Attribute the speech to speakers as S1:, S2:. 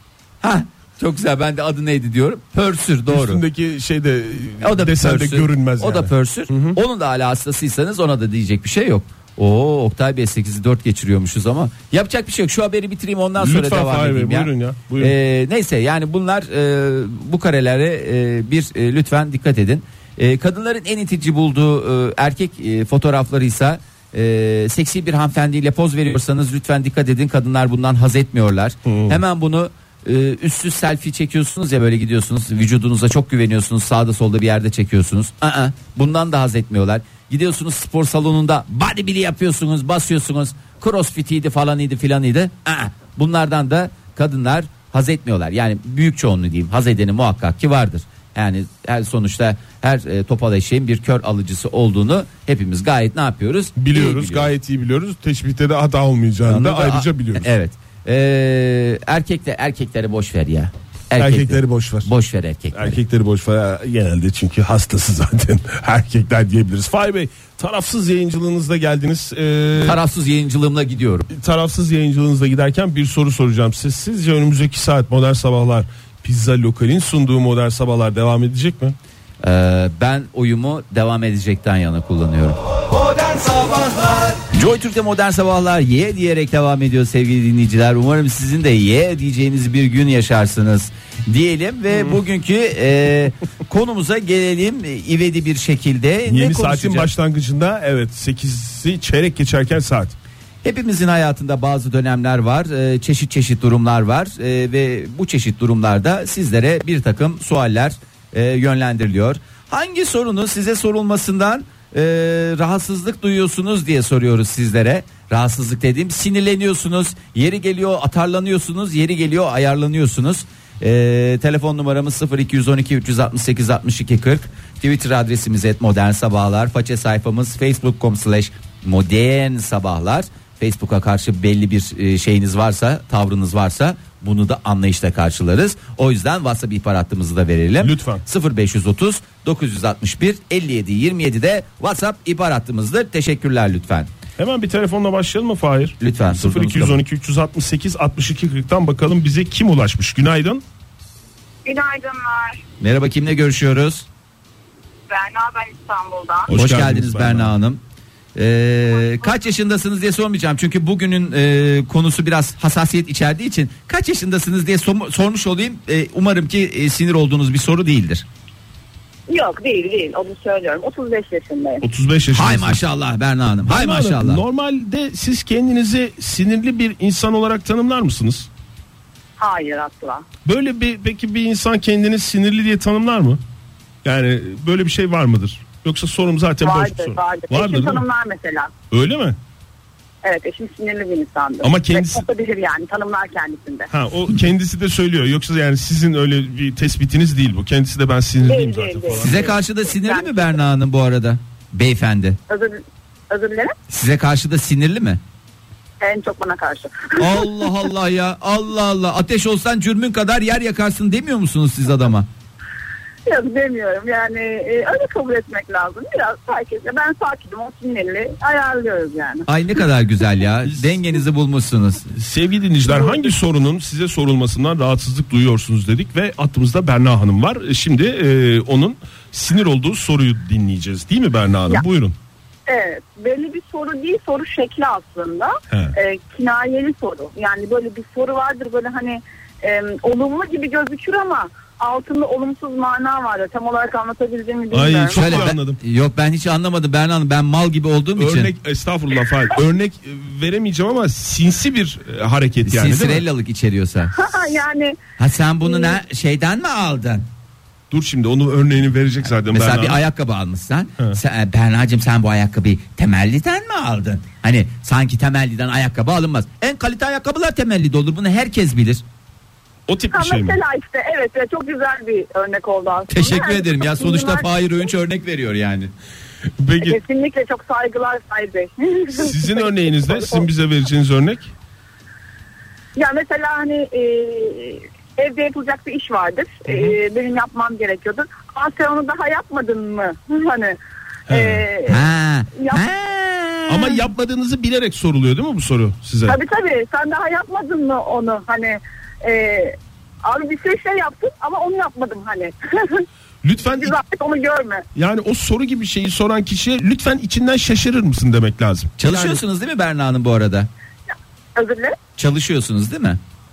S1: ha çok güzel ben de adı neydi diyorum. Pörsür doğru. E,
S2: Üstündeki şey de
S1: O da
S2: desen de
S1: pörsür.
S2: görünmez
S1: O
S2: yani.
S1: da pörsür. Onun da hala hastasıysanız ona da diyecek bir şey yok. Oo Oktay Bey 8'i 4 geçiriyormuşuz ama yapacak bir şey yok. Şu haberi bitireyim ondan sonra
S2: Lütfen
S1: devam
S2: Fahir Bey,
S1: edeyim ya.
S2: buyurun ya, buyurun.
S1: Ee, neyse yani bunlar e, bu karelere e, bir e, lütfen dikkat edin. E, kadınların en itici bulduğu e, erkek e, fotoğraflarıysa e, seksi bir hanımefendiyle poz veriyorsanız lütfen dikkat edin. Kadınlar bundan haz etmiyorlar. Hemen bunu e, üstsüz selfie çekiyorsunuz ya böyle gidiyorsunuz vücudunuza çok güveniyorsunuz sağda solda bir yerde çekiyorsunuz Aa, bundan da haz etmiyorlar gidiyorsunuz spor salonunda bodybuilding yapıyorsunuz basıyorsunuz crossfitiydi falanıydı filanıydı Aa, bunlardan da kadınlar haz etmiyorlar yani büyük çoğunluğu diyeyim haz edeni muhakkak ki vardır yani her sonuçta her e, topal eşeğin bir kör alıcısı olduğunu hepimiz gayet ne yapıyoruz İyi
S2: biliyoruz, gayet iyi biliyoruz. Teşbihte de hata olmayacağını
S1: Onu
S2: da
S1: da-
S2: ayrıca biliyoruz.
S1: Evet. Ee, erkekle erkekleri boş ver ya. Erkekleri,
S2: Erkekleri boş ver.
S1: Boş ver erkekleri.
S2: Erkekleri boş ver genelde çünkü hastası zaten erkekler diyebiliriz. Fahir Bey tarafsız yayıncılığınızda geldiniz. Ee,
S1: Tarafsız yayıncılığımla gidiyorum.
S2: tarafsız yayıncılığınızda giderken bir soru soracağım size. Sizce önümüzdeki saat modern sabahlar pizza lokalin sunduğu modern sabahlar devam edecek mi?
S1: Ee, ben oyumu devam edecekten yana kullanıyorum.
S3: Modern Sabahlar
S1: Joy Türk'te modern sabahlar ye diyerek devam ediyor sevgili dinleyiciler. Umarım sizin de ye diyeceğiniz bir gün yaşarsınız. diyelim ve bugünkü e, konumuza gelelim E, ivedi bir şekilde.
S2: Yeni saatin
S1: konuşacağız?
S2: başlangıcında evet 8'i çeyrek geçerken saat.
S1: Hepimizin hayatında bazı dönemler var, e, çeşit çeşit durumlar var e, ve bu çeşit durumlarda sizlere bir takım sualler e, yönlendiriliyor. Hangi sorunun size sorulmasından e, rahatsızlık duyuyorsunuz diye soruyoruz sizlere. Rahatsızlık dediğim sinirleniyorsunuz, yeri geliyor atarlanıyorsunuz, yeri geliyor ayarlanıyorsunuz. E, telefon numaramız 0212 368 62 40 Twitter adresimiz et modern sabahlar Faça sayfamız facebook.com slash modern sabahlar Facebook'a karşı belli bir e, şeyiniz varsa tavrınız varsa bunu da anlayışla karşılarız. O yüzden WhatsApp ihbar hattımızı da verelim.
S2: Lütfen.
S1: 0530 961 57 27'de WhatsApp ihbar hattımızdır. Teşekkürler lütfen.
S2: Hemen bir telefonla başlayalım mı Fahir?
S1: Lütfen, durduğunuz
S2: 0212 368 62 40'tan bakalım bize kim ulaşmış? Günaydın.
S4: Günaydınlar.
S1: Merhaba kimle görüşüyoruz?
S4: Berna ben İstanbul'dan.
S2: Hoş
S1: Hoş,
S2: geldiniz
S1: geldiniz,
S2: Berna.
S1: Berna, Hanım. Ee, kaç yaşındasınız diye sormayacağım çünkü bugünün e, konusu biraz hassasiyet içerdiği için kaç yaşındasınız diye som- sormuş olayım E, umarım ki e, sinir olduğunuz bir soru değildir.
S4: Yok değil değil onu söylüyorum. 35 yaşındayım.
S2: 35 yaşındasınız.
S1: Hay maşallah Berna Hanım. Hay
S2: Berna Hanım,
S1: maşallah.
S2: Normalde siz kendinizi sinirli bir insan olarak tanımlar mısınız?
S4: Hayır asla.
S2: Böyle bir peki bir insan kendini sinirli diye tanımlar mı? Yani böyle bir şey var mıdır? Yoksa sorum zaten boş bir
S4: Vardır
S2: soru.
S4: vardır.
S2: Vardır
S4: Eşim
S2: değil mi?
S4: tanımlar mesela.
S2: Öyle mi?
S4: Evet eşim sinirli bir insandır.
S2: Ama kendisi-
S4: Ve Olabilir yani tanımlar kendisinde.
S2: Ha o kendisi de söylüyor. Yoksa yani sizin öyle bir tespitiniz değil bu. Kendisi de ben sinirliyim
S4: Değil,
S2: zaten
S4: değil,
S2: falan.
S4: değil.
S1: Size karşı da sinirli mi Berna Hanım bu arada? Beyefendi.
S4: Özür, özür dilerim.
S1: Size karşı da sinirli mi?
S4: En çok bana karşı.
S1: Allah Allah ya. Allah Allah. Ateş olsan cürmün kadar yer yakarsın demiyor musunuz siz adama?
S4: Yok demiyorum yani e, öyle kabul etmek lazım. Biraz sakinle ben sakinim o sinirli ayarlıyoruz yani.
S1: Ay ne kadar güzel ya. Dengenizi bulmuşsunuz.
S2: Sevgili dinleyiciler hangi sorunun size sorulmasından rahatsızlık duyuyorsunuz dedik ve aklımızda Berna Hanım var. Şimdi e, onun sinir olduğu soruyu dinleyeceğiz değil mi Berna Hanım?
S4: Ya.
S2: Buyurun.
S4: Evet belli bir soru değil soru şekli aslında
S2: He.
S4: Ee, kinayeli soru yani böyle bir soru vardır böyle hani e, olumlu gibi gözükür ama altında olumsuz mana vardır tam olarak anlatabildiğimi bilmiyorum.
S2: Ay, çok- iyi
S1: ben-
S2: anladım.
S1: Yok ben hiç anlamadım Berna Hanım. Ben mal gibi olduğum
S2: Örnek
S1: için.
S2: estağfurullah Fahir. Örnek e, veremeyeceğim ama sinsi bir e, hareket yani değil mi? Ee,
S1: Sinsirellalık içeriyorsa.
S4: Ha, yani
S1: Ha sen bunu ne şeyden mi aldın?
S2: Dur şimdi onun örneğini verecek zaten
S1: Mesela
S2: Berna
S1: bir
S2: Hanım.
S1: ayakkabı almışsan.
S2: He.
S1: Sen, e, Berna'cığım sen bu ayakkabıyı temelliden mi aldın? Hani sanki temelliden ayakkabı alınmaz. En kalite ayakkabılar temelli de olur. Bunu herkes bilir.
S2: O tip
S4: ha,
S2: bir şey mi?
S4: mesela işte evet evet, çok güzel bir örnek oldu aslında.
S1: Teşekkür
S4: Yani
S1: ederim ya.
S4: çok
S1: Sonuçta
S4: bunlar-
S1: Fahir Öğünç örnek veriyor yani.
S2: Peki
S4: Kesinlikle çok saygılar Fahir Bey.
S2: sizin örneğinizde sizin bize vereceğiniz örnek?
S4: Ya mesela hani e, evde yapılacak bir iş vardır. E, benim yapmam gerekiyordur. Aa sen onu daha yapmadın mı? hani
S2: He.
S4: e,
S1: Ha.
S4: Yap-
S1: ha.
S2: Ama yapmadığınızı bilerek soruluyor değil mi bu soru size?
S4: Hmm. tabii tabii sen daha yapmadın mı onu? Hani e, abi bir sürü şey yaptın ama onu yapmadım hani.
S2: Lütfen
S4: bir zahmet onu görme.
S2: yani o soru gibi şeyi soran kişiye lütfen içinden şaşırır mısın demek lazım.
S1: Çalışıyorsunuz değil mi Berna Hanım bu arada?
S4: Özür dilerim.
S1: Çalışıyorsunuz değil mi?